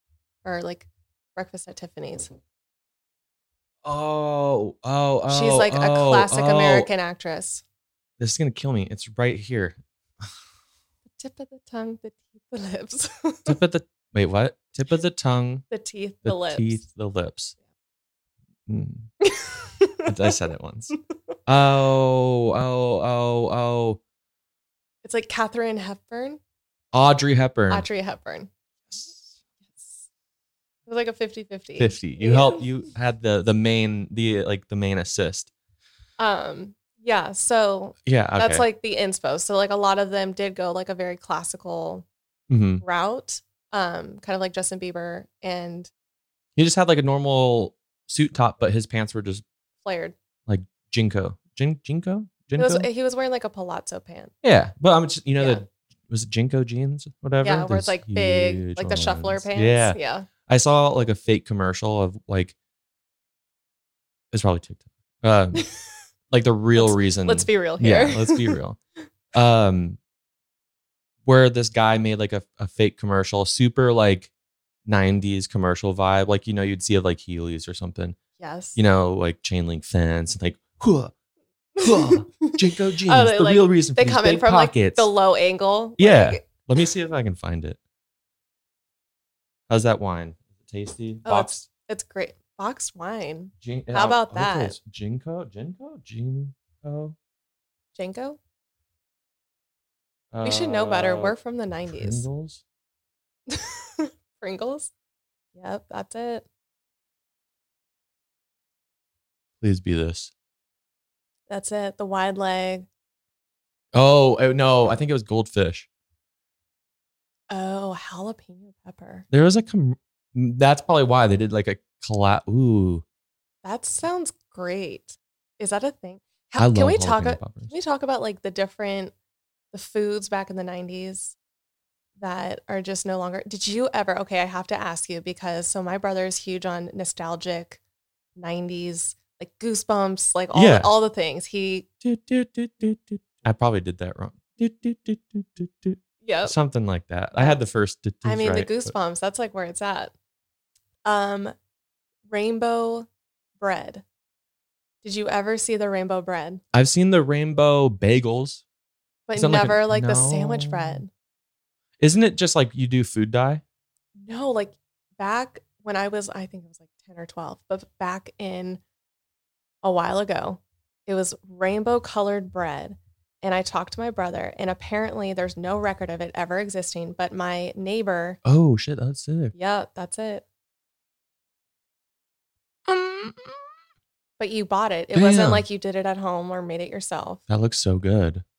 or like Breakfast at Tiffany's. Oh, oh, oh! She's like a oh, classic oh. American actress. This is gonna kill me. It's right here. The tip of the tongue, the teeth, the lips. Tip of the wait, what? Tip of the tongue, the teeth, the, the, lips. teeth, the lips. Mm, I said it once. Oh, oh, oh, oh! it's like Katherine Hepburn, Audrey Hepburn. Audrey Hepburn. Yes. It was like a 50 50. 50 you helped you had the the main the like the main assist Um, yeah. So yeah okay. that's like the inspo. So, like, a lot of them did go like a very classical Mhm. route, um, kind of like Justin Bieber and He just had like a normal suit top, but his pants were just flared. jinko. Jin jinko? He Jinko? was, he was wearing like a palazzo pant. yeah. But I'm just you know Yeah. the was it jinko jeans whatever? Yeah, where Those it's like huge big, like the shuffler ones. pants. Yeah. Yeah. I saw like a fake commercial of like it's probably TikTok. Um like the real Let's- reason. Let's be real here. Yeah, let's be real. Um, where this guy made like a, a fake commercial, super like 90s commercial vibe. Like, you know, you'd see of like Heelys or something, yes. you know, like chain link fence and like, huh, huh, Jinko jeans. Oh, they, the like- real reason for they these come in big from pockets. like the low angle. Yeah. Like, Let me see if I can find it. How's that wine? Is it tasty? Oh, Boxed. it's great. Boxed wine. Jin- how about I don't know if that? it's Jinko? Jinko? Jinko? Jenko? We should know better. Uh, We're from the 90s. Pringles? Pringles? Yep, that's it. Please be this. That's it. The wide leg. Oh uh, no, I think it was goldfish. Oh, jalapeno pepper. There was a. Com- mm, that's probably why they did like a collab. Ooh, That sounds great. Is that a thing? I How, can love we talk? jalapeno a- poppers. Can we talk about like the different the foods back in the nineties that are just no longer? Did you ever? Okay, I have to ask you because so my brother is huge on nostalgic nineties, like goosebumps, like all Yeah. the, all the things. He Do, do, do, do, do. I probably did that wrong. Do, do, do, do, do, do. yep. Something like that. I had the first. do, Oh. I do's mean right, the but- goosebumps. That's like where it's at. Um, rainbow bread. Did you ever see the rainbow bread? I've seen the rainbow bagels. But Sound like a- never like the sandwich No. bread. Isn't it just like you do food dye? No, like back when I was, I think it was like 10 or 12, but back in a while ago, it was rainbow colored bread. And I talked to my brother, and apparently there's no record of it ever existing. But my neighbor, Oh shit, that's sick. yeah, that's it. but you bought it. It wasn't Damn. like you did it at home or made it yourself. That looks so good.